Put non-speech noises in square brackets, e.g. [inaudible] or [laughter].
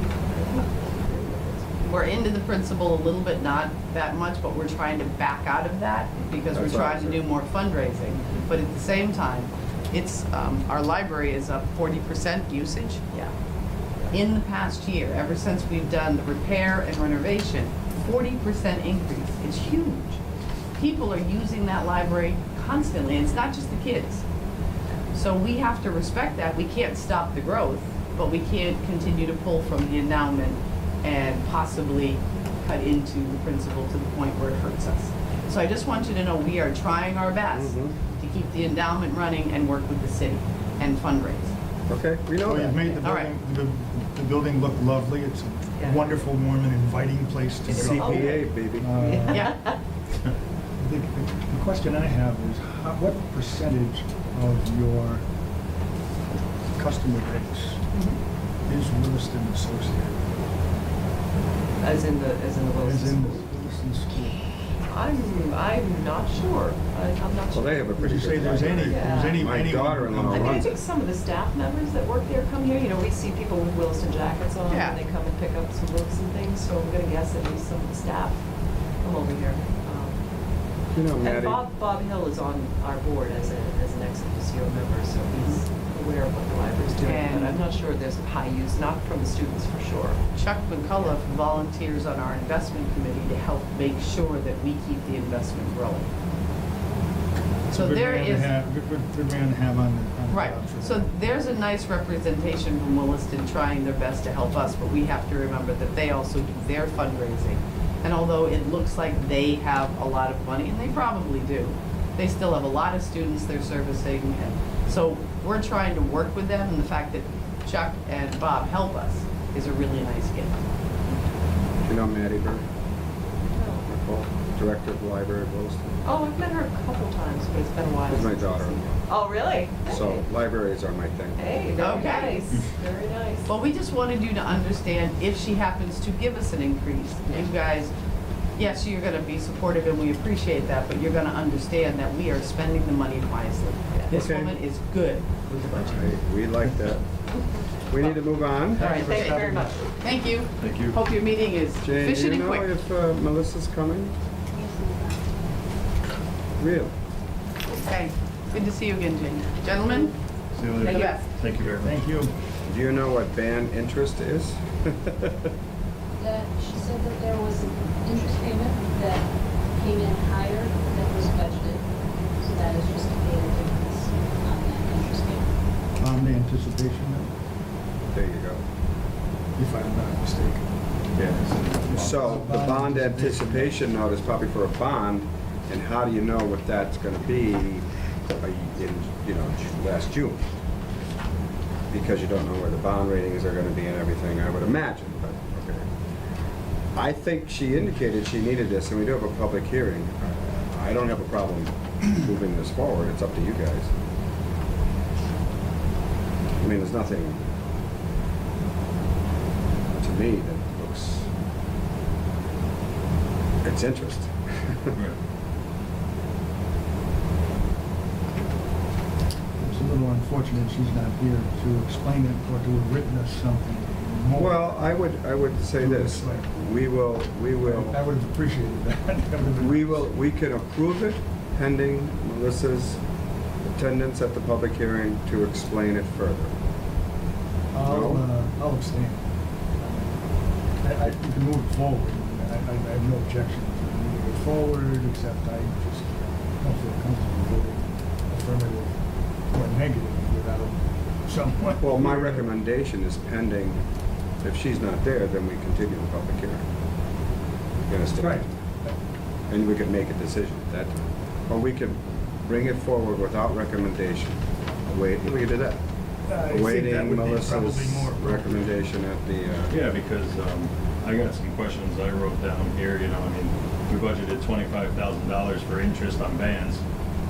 We're into the principal a little bit, not that much, but we're trying to back out of that because we're That's what I trying to said. do more fundraising. But at the same time, it's, um, our library is up forty percent usage. Yeah. in the past year, ever since we've done the repair and renovation, forty percent increase. It's huge. People are using that library constantly, and it's not just the kids. So we have to respect that. We can't stop the growth, but we can't continue to pull from the endowment and possibly cut into the principal to the point where it hurts us. So I just want you to know, we are trying our best Mhm. Mm-hmm. to keep the endowment running and work with the city and fundraise. Okay, we know Well, that. you've made the All right. building, the- the building look lovely. It's a Yeah. wonderful, warm, and inviting place to It's go. all- CPA, baby. Uh, Yeah. The the question I have is, how- what percentage of your customer base Mm-hmm. is Williston Associated? As in the, as in the As Williston in School? Williston School? I'm, I'm not sure. I- I'm not Well, sure. they have a Would pretty you say good there's any, library. there's any? My anyone who daughter-in-law comes I mean, I runs think some of the staff members that work there come here, you know, we see people with Williston jackets on, Yeah. and they come and pick up some books and things, so I'm gonna guess at least some of the staff come over here. Um, You know, And Maddie. Bob, Bob Hill is on our board as a, as an ex officio member, so he's aware of what the library's doing, but Mm-hmm. And- I'm not sure there's high use, not from the students for sure. Chuck McCullough volunteers on our investment committee to help make sure that we keep the investment growing. It's a So good there man to is, have- Good good- good man to have on the. on the right, job for so that. there's a nice representation from Williston trying their best to help us, but we have to remember that they also do their fundraising. And although it looks like they have a lot of money, and they probably do, they still have a lot of students they're servicing. and So we're trying to work with them, and the fact that Chuck and Bob help us is a really nice gift. You know Maddie Bird, Nicole, Director of the Library of Williston. Oh, I've met her a couple times, but it's been a while. She's my since I've seen daughter-in-law. her. Oh, really? So libraries are my thing. Hey, very Okay. nice, very nice. Well, we just wanted you to understand if she happens to give us an increase, you guys, yes, you're gonna be supportive and we appreciate that, but you're gonna understand that we are spending the money wisely. This Okay. woman is good with the budget. Right, We like that. We need to move on. All right, Thank you very much. Thank you. Thank you. Hope your meeting is Jane, do efficient you and know quick. if uh, Melissa's coming? Real? Okay, good to see you again, Jane. Gentlemen, See you Thank you. later. Thank you very much. Thank you. Do you know what band interest is? that she said that there was an interest payment that came in higher than was budgeted. So that is just a data difference on that interest payment. On Um, the anticipation, There you go. if I'm not mistaken. Yes. So the bond anticipation note is probably for a bond, and how do you know what that's gonna be uh, in, you know, Ju- last June? Because you don't know where the bond ratings are gonna be and everything, I would imagine, but, okay. I think she indicated she needed this, and we do have a public hearing. I don't have a problem moving this forward, it's up to you guys. I mean, there's nothing, to me, that looks, it's interest. It's a little unfortunate she's not here to explain it or to witness something more. Well, I would, I would say this, we will, we I will, would have appreciated that. [laughs] That would have been- we will, we can approve it pending Melissa's attendance at the public hearing to explain it further. I'll, No. uh, I'll abstain. I, I, you can move it forward. I, I I have no objection to moving it forward, except I just don't feel comfortable voting affirmative or negative without someone. Well, my recommendation is pending, if she's not there, then we continue the public hearing. You understand? Right. And we could make a decision at that time. Or we could bring it forward without recommendation. Wait, we could do that. I think that Awaiting would be probably Melissa's more appropriate. recommendation at the, uh, Yeah, because um, I got some questions I wrote down here, you know, I mean, we budgeted twenty-five thousand dollars for interest on bands,